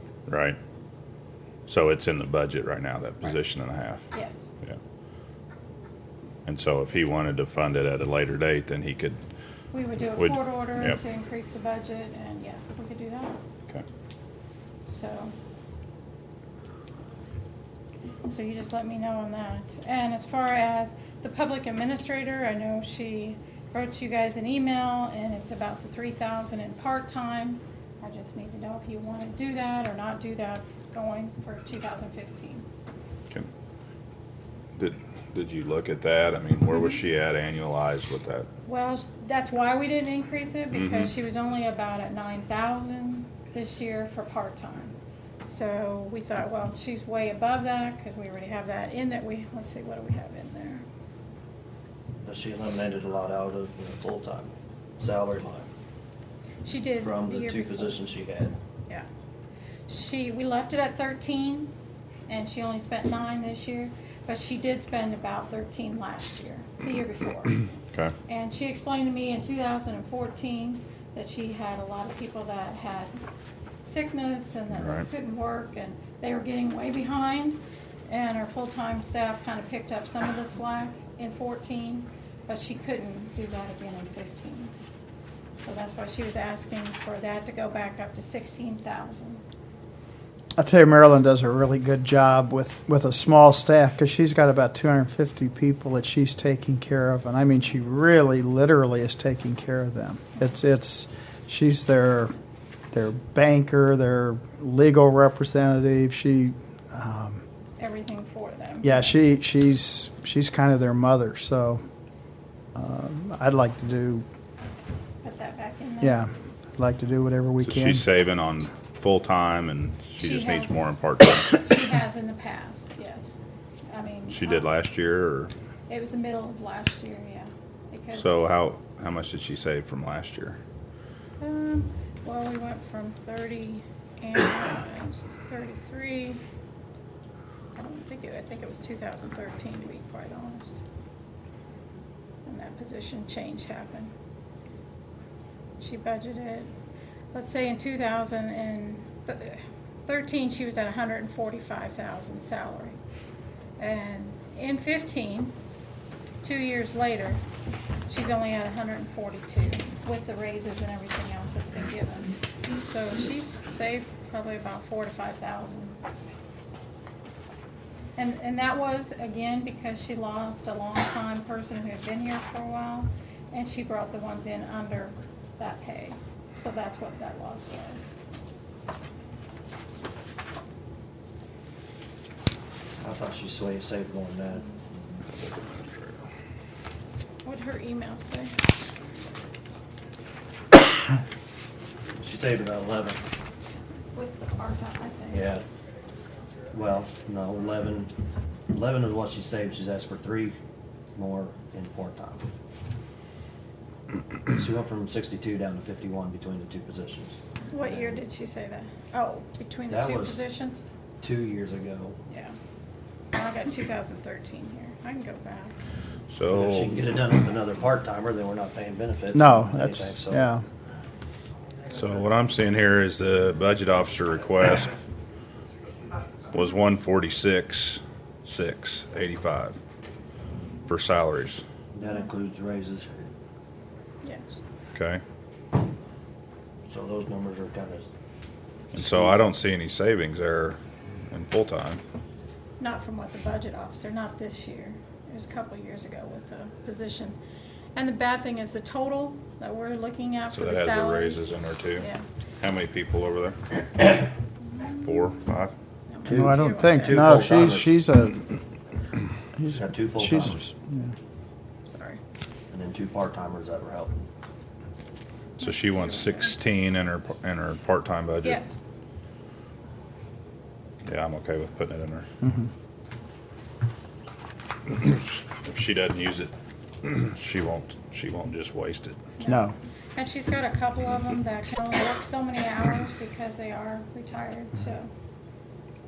Right. So it's in the budget right now, that position and a half. Yes, Yeah. And so if he wanted to fund it at a later date, then he could, we would do a Would- court order yep. to increase the budget, and yeah, we could do that, okay. so. So you just let me know on that. And as far as the public administrator, I know she wrote you guys an email, and it's about the three thousand in part-time. I just need to know if you want to do that or not do that going for two thousand fifteen. Can- Did, did you look at that? I mean, where was Mm-hmm. she at annualized with that? Well, s- that's why we didn't increase it, because Mhm. she was only about at nine thousand this year for part-time. So we thought, well, she's way above that, because we already have that in that we, let's see, what do we have in there? But she eliminated a lot out of the full-time salary line She did from the the year two before. positions she had. Yeah. She, we left it at thirteen, and she only spent nine this year, but she did spend about thirteen last year, the year before. Okay, And she explained to me in 2014 that she had a lot of people that had sickness and that Right. they couldn't work and they were getting way behind. And her full-time staff kind of picked up some of the slack in 14, but she couldn't do that again in 15. So that's why she was asking for that to go back up to 16,000. I tell you, Marilyn does a really good job with, with a small staff because she's got about 250 people that she's taking care of, and I mean, she really, literally is taking care of them. It's it's she's their their banker, their legal representative. She, um, Everything for them. yeah, she she's she's kind of their mother. So um, I'd like to do Put that back in there. yeah, I'd like to do whatever we so can. she's saving on full-time and She she just needs has- more in part-time. She has in the past, yes. I mean. She did um, last year or, It was the middle of last year, yeah. Because, so how, how much did she save from last year? um, well, we went from thirty and thirty-three. I don't think it, I think it was two thousand thirteen, to be quite honest. And that position change happened. She budgeted, let's say in two thousand and thirteen, she was at hundred and forty-five thousand salary. And in fifteen, two years later, she's only at hundred and forty-two with the raises and everything else that's been given. So she's saved probably about four to five thousand. And, and that was, again, because she lost a longtime person who had been here for a while, and she brought the ones in under that pay. So that's what that loss was. I thought she swa- saved more than What'd her email say? that. She saved about eleven, With the part-time, I think. yeah. Well, no, eleven, eleven is what she saved, she's asked for three more in part-time. She went from sixty-two down to fifty-one between the two positions. What year did she say that? Oh, between the That two was- positions? Two years ago. Yeah. I got 2013 here. I can go back. So. If she can get it done with another part-timer, then we're not paying benefits. Oh. no, and anything, that's so- yeah. So what I'm seeing here is the budget officer request was one forty-six, six, eighty-five for salaries, That includes raises. Yes. okay? So those numbers are kind of, And so I don't see any savings there in full-time. Not from what the budget officer, not this year. It was a couple of years ago with the position. And the bad thing is the total that we're looking at So for that the has the salaries. raises in there too. Yeah. How many people over there? Four, five? I'm Two. No, I don't not think. sure Two about No, full-timers. she's she's a she's got two full-timers she's. Yeah. that. Sorry. and then two part-timers that were helping. So she wants sixteen in her, in her part-time budget? Yes. Yeah, I'm okay with putting it in there. Mhm. If she doesn't use it, she won't, she won't just waste it. No. And she's got a couple of them that can only work so many hours because they are retired, so.